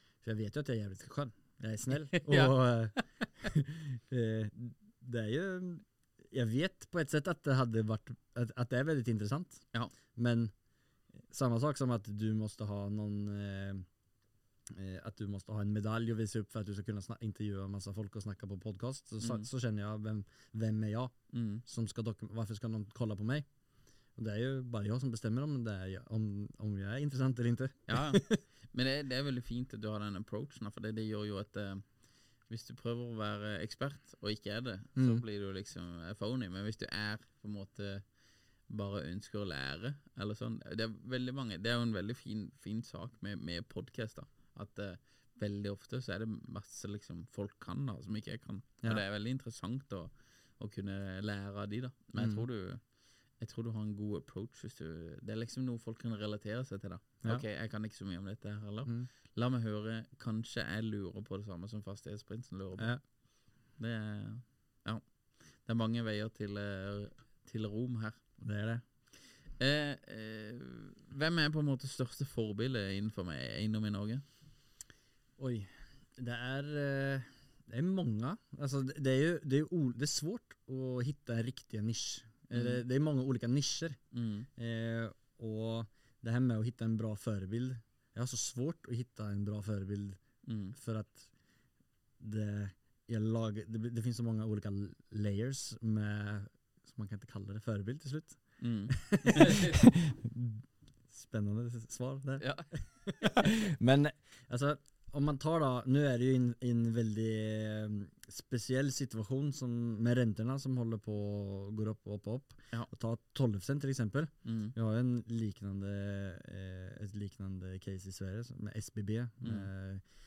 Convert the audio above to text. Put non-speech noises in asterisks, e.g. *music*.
För jag vet ju att jag är jävligt skön. Jag *laughs* är snäll. Och, Ja. eh, *laughs* eh, det är ju, jag vet på ett sätt att det hade varit, att, att det är väldigt intressant. Ja. Men samma sak som att du måste ha någon eh, eh, att du måste ha en medalj att visa upp för att du ska kunna sna- intervjua en massa folk och snacka på podcast. Så, Mm. så, så känner jag, vem, vem är jag? mm. som ska dokum- varför ska någon kolla på mig? Och det är ju bara jag som bestämmer om, det är jag, om, om jag är intressant eller inte. ja. ja. Men det, det er veldig fint at du har den approachen, for det, det gjør jo at eh, hvis du prøver å være ekspert og ikke er det, så Mm. blir du liksom eh, phony. Men hvis du er på en måte bare ønsker å lære, eller sånn Det er veldig mange Det er jo en veldig fin, fin sak med, med podcaster. At eh, veldig ofte så er det masse liksom folk kan da, som ikke jeg kan. Ja. Og det er veldig interessant å, å kunne lære av de, da. Men jeg Mm. tror du jeg tror du har en god approach. Hvis du, det er liksom noe folk kan relatere seg til. da Ja. Mm. Ok, jeg kan ikke så mye om dette her heller. La meg høre. Kanskje jeg lurer på det samme som fastighetsprinsen lurer på. Ja. Det, er, ja. det er mange veier til, eh, til Rom her. Det är det. Eh, eh, hvem er på en måte største forbilde innenfor meg eiendom i Norge? Oj, det är, eh, det är många. Alltså det, det är ju det är, ju ol- det är svårt att hitta en riktig nisch. Mm. Eller, det är många olika nischer. Mm. Eh, och det här med att hitta en bra förebild. Jag har så svårt att hitta en bra förebild Mm. För att det, jag lag, det, det finns så många olika l- layers med, så man kan inte kalla det förebild till slut. *laughs* Mm. Spännande s- svar där. Ja. *laughs* Men alltså, om man tar då, nu är det ju en, en väldigt eh, speciell situation som, med räntorna som håller på och går upp och upp och upp. Ja. Och ta 12% till exempel. Mm. Vi har ju en liknande, eh, ett liknande case i Sverige som- med SBB. Mm. Med,